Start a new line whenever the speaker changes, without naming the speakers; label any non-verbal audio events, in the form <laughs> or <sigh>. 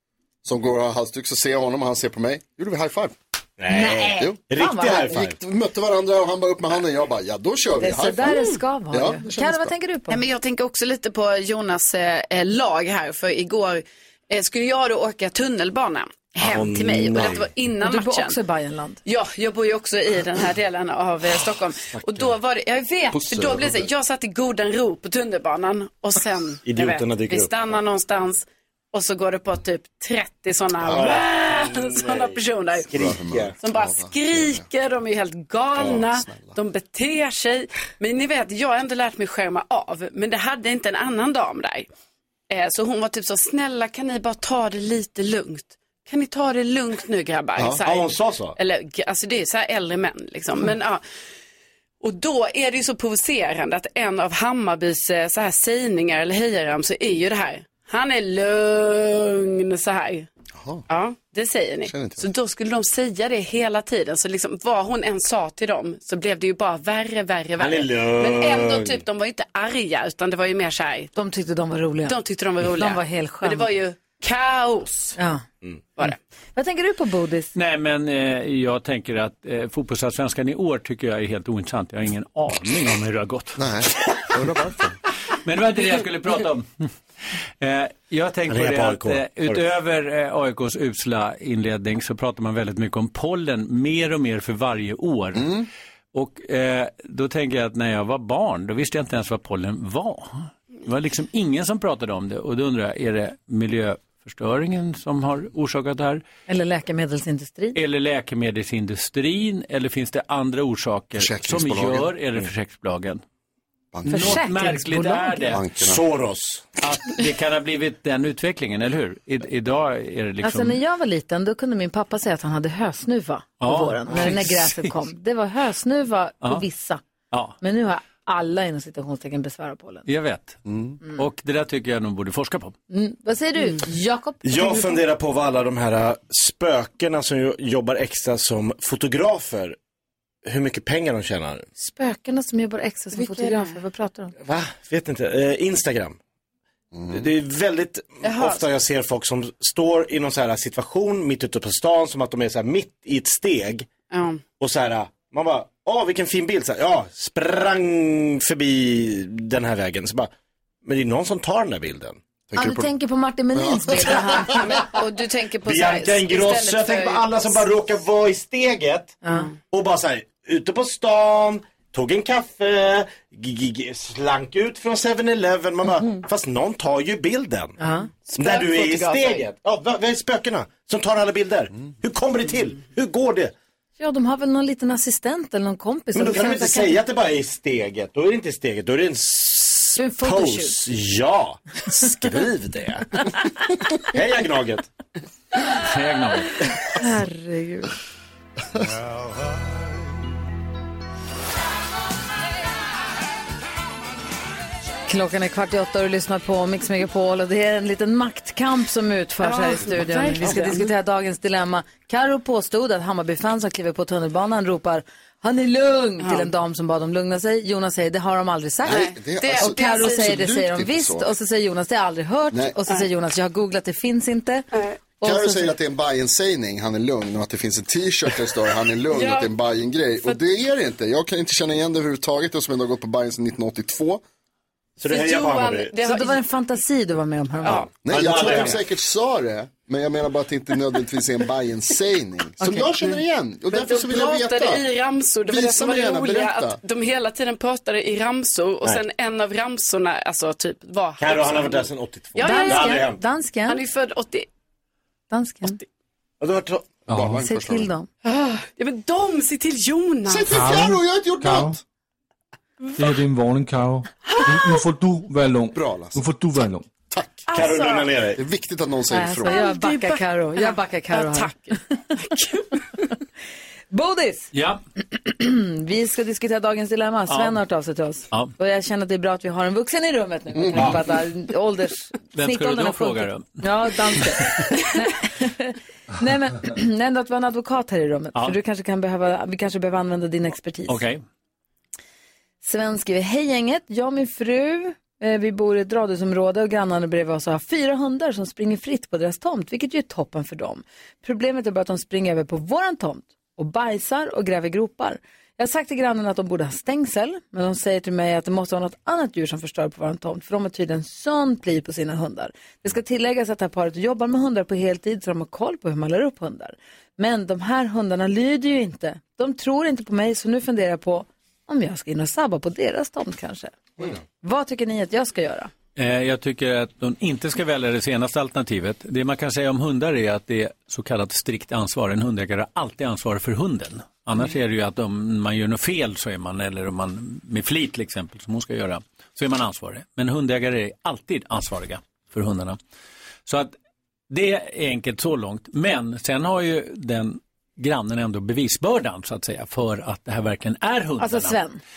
Som går och har halsduk så ser jag honom och han ser på mig. Gjorde vi high five.
Nej.
Jo.
Äh. Riktig Fan, vad high
Vi
härligt.
gick- mötte varandra och han bara upp med handen. Jag bara, ja då kör vi.
Det är så
high five.
där det ska vara
Ja,
ju.
det
Kan-
kändes
vad
bra.
tänker du på?
Nej, men jag tänker också lite på Jonas eh, eh, lag här, för igår eh, skulle jag då åka tunnelbana hem
Åh,
till mig
nej.
och det var innan
Och du bor
matchen.
också i Bajenland?
Ja, jag bor ju också i den här delen av eh,
Ah,
Stockholm. Och då var det, jag vet,
Pussar
för då blev det så,
och-
jag satt i godan ro på tunnelbanan och sen, jag
Idioterna
vet,
dyker
vi
upp.
stannar någonstans och så går det på typ 30 sådana,
Ah,
<laughs> sådana personer.
Skrika.
Som bara skriker, de är helt galna, de beter sig. Men ni vet, jag har ändå lärt mig skärma av, men det hade inte en annan dam där. Eh, Så hon var typ så, snälla kan ni bara ta det lite lugnt? Kan ni ta det lugnt nu grabbar?
Ja.
Så här.
Ja, hon sa så.
Eller, g- alltså det är så här äldre män liksom. Men, ja. Och då är det ju så provocerande att en av Hammarbys eh, så här sägningar eller hejaram så är ju det här. Han är lugn så här. Ja, det säger ni. Så då skulle de säga det hela tiden. Så liksom vad hon än sa till dem så blev det ju bara värre, värre,
Han är
värre.
lugn.
Men ändå typ, de var ju inte arga utan det var ju mer så här.
De tyckte de var roliga.
De tyckte de var roliga.
De var helt
Men det
sköna.
var ju kaos.
Ja.
Var det.
Vad tänker du på Bodis?
Nej, men eh, jag tänker att eh, fotbollsallsvenskan i år tycker jag är helt ointressant. Jag har ingen aning om hur det har gått.
Nej, jag undrar varför.
Men det var inte det jag skulle prata om. <laughs> Eh, jag tänkte på
Rea
det att
på AIK.
eh, utöver eh, AIKs usla inledning så pratar man väldigt mycket om pollen mer och mer för varje år. Och eh, då tänker jag att när jag var barn, då visste jag inte ens vad pollen var. Det var liksom ingen som pratade om det och då undrar jag, är det miljöförstöringen som har orsakat det här?
Eller läkemedelsindustrin?
Eller läkemedelsindustrin? Eller finns det andra orsaker som
Försäkringsbolagen.
gör, eller försäkringsbolagen? Något
Försäkringsbolagen.
märkligt är
liksom.
det.
Bankerna. Soros.
Att det kan ha blivit den utvecklingen, eller hur? I, idag är det liksom...
Alltså när jag var liten då kunde min pappa säga att han hade hösnuva
Ja,
på våren, när, när
precis.
gräset kom. Det var hösnuva
Ja.
på vissa.
Ja,
Men nu har alla inom citationstecken besvär av pollen.
jag vet. Och det där tycker jag nog borde forska på.
Mm. Vad säger du, Jakob? Vad tänker
Jag
du på?
funderar på vad alla de här äh, spökena som jo- jobbar extra som fotografer, hur mycket pengar de tjänar.
Spökena som jobbar extra som
Vilka är
fotografer, vad pratar du om?
Va? Vet inte. Eh, Instagram. Det- Det är väldigt
Jaha.
ofta jag ser folk som står i någon så här situation mitt ute på stan som att de är så här mitt i ett steg.
Ja.
Och så här, äh, man bara, åh vilken fin bild. Så här, ja, sprang förbi den här vägen. Så bara, men det är någon som tar den där bilden.
Ja, du tänker på Martin Melins bild. där han-
Och du tänker på
Bianca Ingrosso, jag tänker på alla som bara råkar vara i steget och bara såhär, ute på stan, tog en kaffe, g- g- g- slank ut från 7-Eleven, man bara, fast någon tar ju bilden. När du är i
Mhm. Spökfotografer. Mm.
steget. Ja, vad vad är spökena som tar alla bilder? Hur kommer det till? Hur går det?
Ja, de har väl någon liten assistent eller någon kompis.
Men då
som
kan de inte
kan-
säga att det bara är i steget, då är det inte i steget, då är det en s-
Det är en photoshoot.
pose.
<laughs>
Ja, skriv det. Heja Gnaget.
Heja Gnaget.
Herregud. Klockan är kvart i åtta och du lyssnar på Mix Megapol och det är en liten maktkamp som utförs
Ja,
här i studion. Vi ska
verkligen.
diskutera dagens dilemma. Karo påstod att Hammarbyfans som kliver på tunnelbanan ropar han är lugn till en dam som bad dem lugna sig. Jonas säger det har de aldrig sagt.
Nej, det är Det- alltså-
och Karo
absolut
säger det säger de
inte
visst.
så.
Och så säger Jonas det har jag aldrig hört.
Nej.
Och så säger Jonas jag har googlat det finns inte. Och
Carro
så-
säger att det är en Bajen-sägning, han är lugn, och att det finns en t-shirt där det står han är lugn,
Ja.
att det är en Bajen-grej. Och det är det inte. Jag kan inte känna igen det överhuvudtaget eftersom jag har gått på Bajen sedan 1982. Så
Så det var en fantasi du var med om häromdagen?
Nej, jag tror att de säkert sa det, men jag menar bara att det inte nödvändigtvis är en Bajen-sägning. Som
Okej.
jag känner igen, och
Men
därför
de
så vill jag veta.
pratade i ramsor. Det var det
Visa
som var
mig
det
gärna,
roliga.
berätta.
Att de hela tiden pratade i ramsor och
Nej.
sen en av ramsorna, alltså typ var...
Carro, han har varit där sedan 82.
Ja,
Det har aldrig
ja,
hänt.
ja.
Dansken.
Han är ju född 80...
Dansken.
Ja, du har varit barnvagn
Se
första
till dem.
Ah, Ja, men de, se till Jonas.
Se
till Carro, jag har inte gjort Carro. något. Det är din varning, Karo. Nu får du vara lugn.
Bra,
Nu får du vara lugn.
Alltså. Karo, lugna
ner dig. Det är viktigt att någon säger
Nej,
ifrån.
alltså, jag backar Karo. Jag backar Karo här. Tack. Bodis,
Ja.
vi ska diskutera dagens dilemma. Sven
Ja.
har hört av sig till oss.
Ja.
Och jag känner att det är bra att vi har en vuxen i rummet nu.
Mm.
Mm. Att, äh, ålders...
Vem ska du
snittåldern
då
har
fråga
sjunkit.
då?
Ja,
<laughs>
dansken. Nej, Nej, men ändå att vi har en advokat här i rummet.
Ja.
För du kanske kan behöva, vi kanske behöver använda din expertis.
Okej.
Sven skriver, hej gänget, jag och min fru, eh, vi bor i ett radhusområde och grannarna bredvid oss har fyra hundar som springer fritt på deras tomt, vilket ju är toppen för dem. Problemet är bara att de springer över på våran tomt och bajsar och gräver gropar. Jag har sagt till grannen att de borde ha stängsel, men de säger till mig att det måste vara något annat djur som förstör på våran tomt, för de har tydligen sånt liv på sina hundar. Det ska tilläggas att det här paret jobbar med hundar på heltid, så de har koll på hur man lär upp hundar. Men de här hundarna lyder ju inte. De tror inte på mig, så nu funderar jag på om jag ska in och sabba på deras tomt kanske. Vad tycker ni att jag ska göra?
Eh, Jag tycker att de inte ska välja det senaste alternativet. Det man kan säga om hundar är att det är så kallat strikt ansvar. En hundägare har alltid ansvar för hunden. Annars är det ju att om man gör något fel så är man, eller om man med flit till exempel, som hon ska göra, så är man ansvarig. Men hundägare är alltid ansvariga för hundarna. Så att det är enkelt så långt. Men sen har ju den grannen ändå bevisbördan så att säga för att det här verkligen är hundarna.
Alltså Sven,